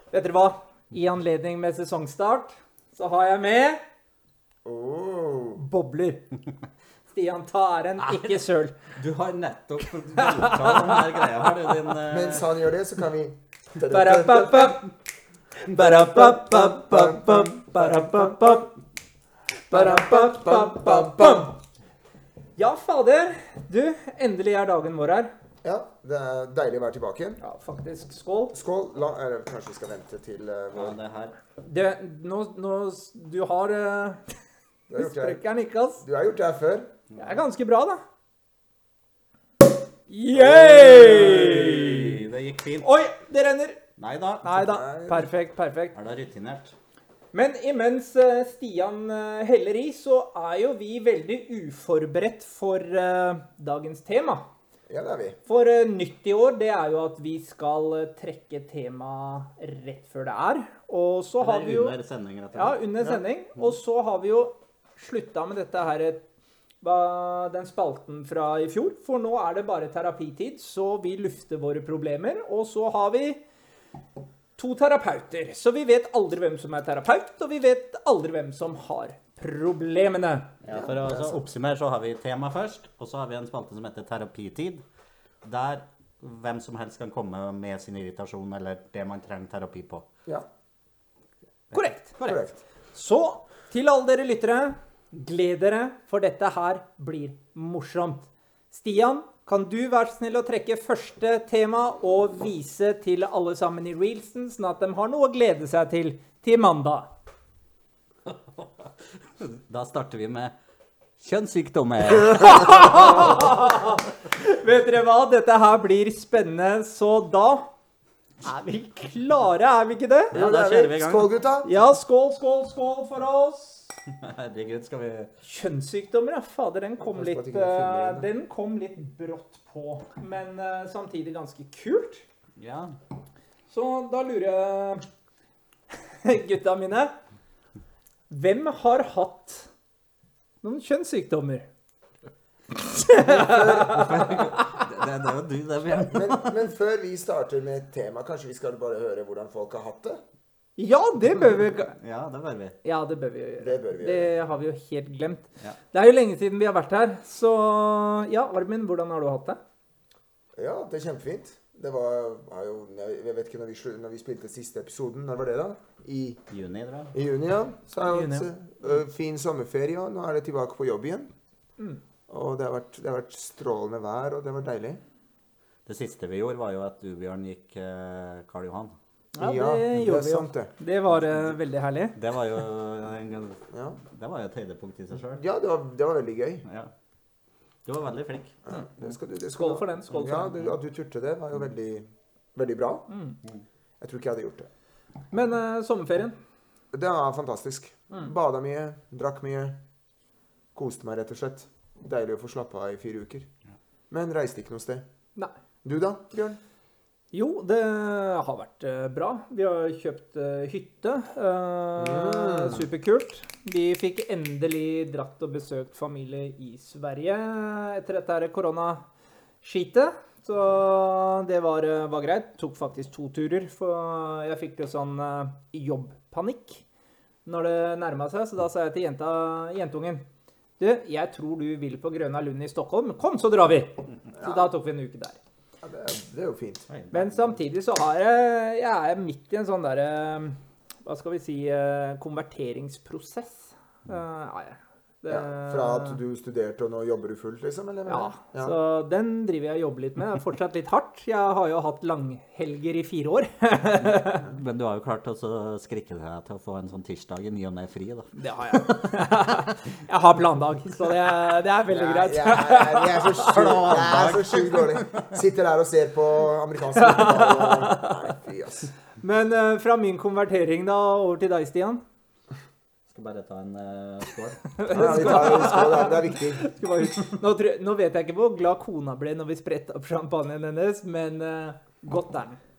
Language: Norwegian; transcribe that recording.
Vet dere hva? I anledning med sesongstart så har jeg med Oh. bobler. Stian, ta æren, ikke søl. Du har nettopp godtatt den her greia her, du, din eh, Mens han gjør det, så kan vi Barapapap. Barapapapapap. Barapapap. Barapapapapap. Ja, fader. Du, endelig er dagen vår her. Ja, det er deilig å være tilbake igjen. Ja, faktisk. Skål. Skål. La, eller kanskje vi skal vente til eh, Ja, vår det her. Det, nå, nå Du har uh, Du har gjort det her, sprekker den ikke, ass. du har gjort det her før. Det er ganske bra, da. Yay! Oi, Det gikk fint. Oi, det renner! Nei da. Nei da. Perfekt, perfekt. Er da rutinert. Men imens eh, Stian eh, heller i, så er jo vi veldig uforberedt for eh, dagens tema. Ja, det er vi. For eh, nytt i år, det er jo at vi skal eh, trekke temaet rett før det er. Og så Det har er vi jo under sending, rett og Ja, slett. under sending. Og så har vi jo slutta med dette her hva- den spalten fra i fjor, for nå er det bare terapitid, så vi lufter våre problemer. Og så har vi to terapeuter, så vi vet aldri hvem som er terapeut, og vi vet aldri hvem som har problemene. Ja, for å altså, oppsummere så har vi tema først, og så har vi en spalte som heter terapitid, der hvem som helst kan komme med sin irritasjon eller det man trenger terapi på. Ja, Korrekt. korrekt. Så til alle dere lyttere, gled dere, for dette her blir morsomt. Stian, kan du være snill å trekke første tema og vise til alle sammen i reelsen, sånn at de har noe å glede seg til til mandag? Da starter vi med kjønnssykdommer. Vet dere hva, dette her blir spennende, så da er vi klare, er vi ikke det? Ja, da det er kjører vi i gang. Skål, gutta. Ja, skål, skål, skål for oss. Herregud, skal vi Kjønnssykdommer, ja. Fader, den kom Pass på at litt, ikke det er eh, fullmengde. den kom litt brått på, men eh, samtidig ganske kult. Ja. Så da lurer jeg gutta mine Hvem har hatt noen kjønnssykdommer? Det, det, det er jo du, det. Bjørn. Men, men før vi starter med et tema, kanskje vi skal bare høre hvordan folk har hatt det? Ja, det bør vi ga- Ja, det bør vi. Ja, det bør vi jo gjøre. Det bør vi har vi jo helt glemt. Ja. Det er jo lenge siden vi har vært her, så Ja, Armin, hvordan har du hatt det? Ja, det er kjempefint. Det var, var jo Jeg vet ikke når vi, slu- når vi spilte siste episoden. Når var det, da? I Juni, tror jeg. I juni, ja. Så er Juni, det ja. en ø, eh, fin sommerferie, og nå er det tilbake på jobb igjen. Og det har, vært, det har vært strålende vær, og det var deilig. Det siste vi gjorde, var jo at du, Bjørn, gikk eh, Karl Johan. gjorde er vi jo. sant, det. Det var eh, veldig herlig. Det var jo, en, Ja, det var jo et høydepunkt i seg sjøl. ja det, var, det var veldig gøy. Ja. Du var veldig flink. Ja, det skal du, det skal Mm. Skål du- for den, skål for ja, den. Mm. Du, at du turte det, var jo veldig, veldig bra. Jeg tror ikke jeg hadde gjort det. Men eh, sommerferien Det var fantastisk. Mm. Bada mye, drakk mye. Koste meg, rett og slett. Deilig å få slappe av i fire uker. Men reiste ikke noe sted. Nei. Du da, Bjørn? Jo, det har vært eh, bra. Vi har kjøpt eh, hytte. Eh, Mm. Superkult. Vi fikk endelig dratt og besøkt familie i Sverige etter dette her koronaskitet. Så det var, eh, var greit. Tok faktisk to turer, for jeg fikk jo sånn eh, jobbpanikk når det nærma seg, så da sa jeg til jenta, jentungen Du, jeg tror du vil på Grøna Lund i Stockholm. Kom, så drar vi! Så da tok vi en uke der. Ja, det, er- det er jo fint. Oi, det- Men samtidig så har jeg Jeg er midt i en sånn derre Hva skal vi si eh, Konverteringsprosess. eh, er jeg. Det- Ja, fra at du studerte og nå jobber du fullt, liksom? Eller? ja, ja. så den driver jeg og jobber litt med. Det er Fortsatt litt hardt. Jeg har jo hatt langhelger i fire år. Men du har jo klart å så skrikke deg til å få en sånn tirsdag i ny og ne fri, da. Det har jeg. Jeg har plandag, så det, det er veldig greit. Jeg, jeg, jeg er så sjukt- jeg er så sjukt dårlig. Sitter der og ser på amerikansk fotball. og- Nei, fy, ass. Men eh, fra min konvertering da over til deg, Stian. Skal bare ta en eh, skål. Ja, vi tar en skål, det er- det er viktig. Skal bare- Nå, tror- nå vet jeg ikke hvor glad kona ble når vi spretta opp champagnen hennes, men eh, godt er den.